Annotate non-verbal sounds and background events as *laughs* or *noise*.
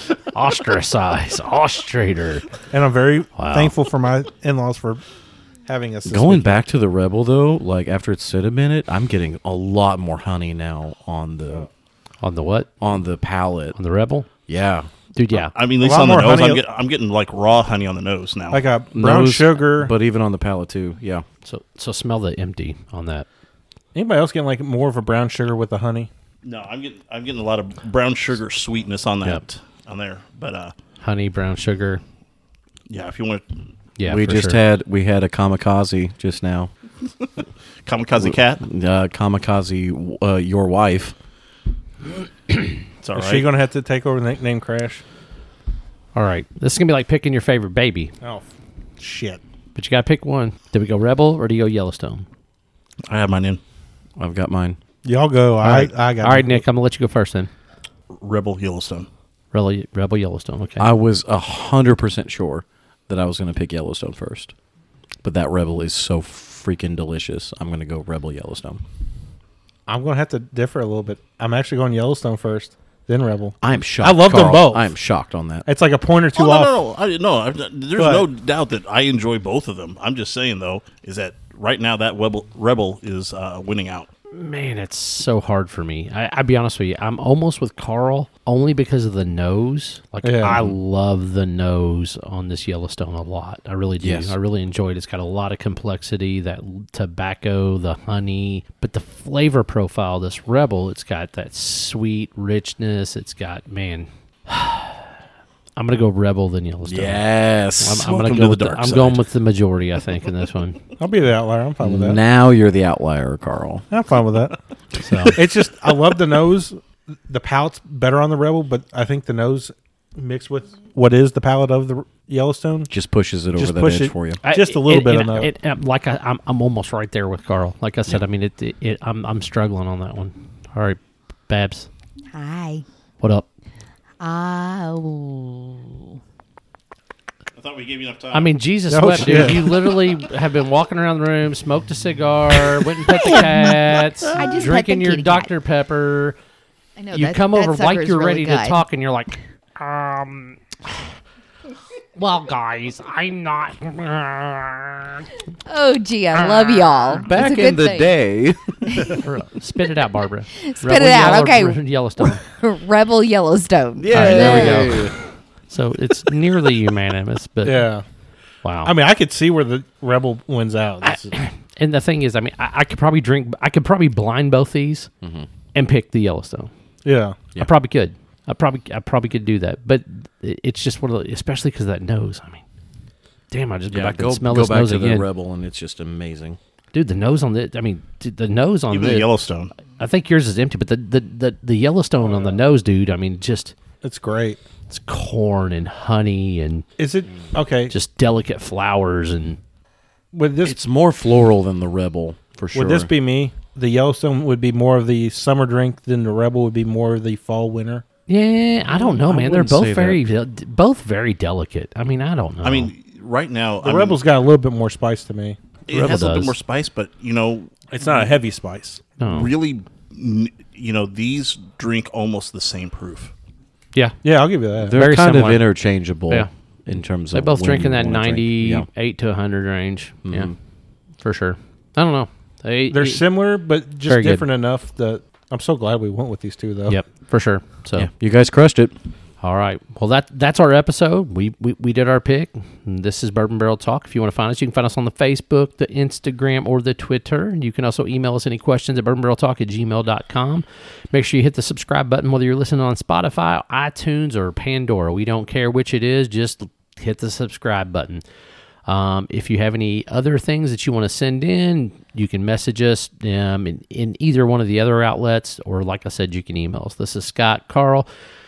Ostracize. Ostrator. And I'm very thankful for my in laws for having us. this Going week. back to the rebel though, like after it's sit a minute, I'm getting a lot more honey now on the On the what? on the palate. On the rebel? Yeah, Dude, yeah. I mean, at A least lot on the more nose, honey- I'm, get, I'm getting like raw honey on the nose now. Like a brown Nose, sugar. But but even on the palate too. Yeah, So so smell the empty on that. anybody else getting like more of a brown sugar with the honey? no, I'm getting, I'm getting a lot of brown sugar sweetness on that, on there. But uh, Honey, brown sugar. yeah, if you want Yeah. we for just sure. had we had a kamikaze just now. kamikaze cat, Uh, kamikaze, uh, your wife. it's all Is right. she going to have to take over the nickname Crash? All right. This is going to be like picking your favorite baby, Oh, shit. but you got to pick one. Do we go rebel or do you go Yellowstone? I have mine in I've got mine. Y'all go. I, I got All right, Nick, I'm going to let you go first then. Rebel Yellowstone. Rebel, rebel Yellowstone. Okay. I was a hundred percent sure that I was going to pick Yellowstone first, but that Rebel is so freaking delicious. I'm going to go Rebel Yellowstone. I'm going to have to differ a little bit. I'm actually going Yellowstone first, then Rebel. I'm shocked. I love them Carl. both. I'm shocked on that. It's like a point or two Oh, no, off. no, no, I, no. I, there's ahead. no doubt that I enjoy both of them. I'm just saying though, is that right now that Rebel, Rebel is uh, winning out. Man, it's so hard for me. I, I'll be honest with you. I'm almost with Carl only because of the nose. Like Yeah. I love the nose on this Yellowstone a lot. I really do. Yes. I really enjoy it. It's got a lot of complexity. That l- tobacco, the honey, but the flavor profile. of This Rebel, it's got that sweet richness. It's got man. *sighs* I'm gonna go Rebel than Yellowstone. I'm, Yes. I'm gonna Welcome go. to with the the- dark I'm side. going with the majority. I think in this *laughs* one. I'll be the outlier. I'm fine with that. now you're the outlier, Carl. I'm fine with that. So It's just I love the nose. The palate's better on the Rebel, but I think the nose mixed with what is the palate of the Yellowstone Just pushes it over Just that push edge it. for you. I- Just a little and- bit and- of that. and- and like I, I'm, I'm almost right there with Carl. Like I said, I mean, it, it, it. I'm, I'm struggling on that one. All right, Babs, Hi. what up? Oh. I thought we gave you enough time. I mean, Jesus No wept, dude. shit. You literally *laughs* have been walking around the room, smoked a cigar, went and pet *laughs* the cats, just pet the drinking your kitty cat. Dr Pepper. I know. you Oh, that- come that over sucker like is you're really ready to good. talk, and you're like, um, well, guys, I'm not. Oh, gee, I love y'all. It's a Back good in the thing. *laughs* day, Spit it out, Barbara. Spit it out, okay. Yellowstone. *laughs* Rebel Yellowstone. yeah, right, there we So it's nearly unanimous, but Yeah. wow. I mean, I could see where the Rebel wins out. *coughs* This is- and the thing is, I mean, I, I could probably drink, I could probably blind both these Mm-hmm. and pick the Yellowstone. yeah. I probably could. I probably, I probably could do that. But it- it's just one of the, especially because that nose. I mean, damn, I just go Yeah, back go, and smell go this back nose to again, the rebel, and it's just amazing. dude. The nose on the, I mean, dude, the nose on Give me the the. Yellowstone. I think yours is empty, but the the the, the Yellowstone on the Uh. nose, dude. I mean, just It's great. it's corn and honey and Is it okay just delicate flowers and would this It's more floral than the rebel for sure. would this be me? The Yellowstone would be more of the summer drink than the Rebel would be more of the fall winter. Yeah, I don't know, I man. They're wouldn't say both that. very, de- both very delicate. I mean, I don't know. I mean, right now, I The mean, Rebel's got a little bit more spice to me. it Rebel has a little does. bit more spice, but you know, It's not a heavy spice. no. really, n- you know, these drink almost the same proof. yeah, Yeah, I'll give you that. They're Very kind similar. of interchangeable Yeah. in terms they of both when drink in you that wanna drink. Mm-hmm. Yeah. ninety-eight to hundred range. Yeah, for sure. I don't know. They, They're y- similar, but just e Very good. different enough that I'm so glad we went with these two though. Yep, for sure. So, Yeah, you guys crushed it. all right. Well, that that's our episode. We we, we did our pick. This is Bourbon Barrel Talk. If you want to find us, you can find us on the Facebook, the Instagram, or the Twitter. You can also email us any questions at bourbonbarreltalk at gmail.com. Make sure you hit the subscribe button, whether you're listening on Spotify, iTunes, or Pandora. We don't care which it is. Just hit the subscribe button. Um, if you have any other things that you want to send in, you can message us um, in, in either one of the other outlets, or like I said, you can email us. This is Scott, Carl,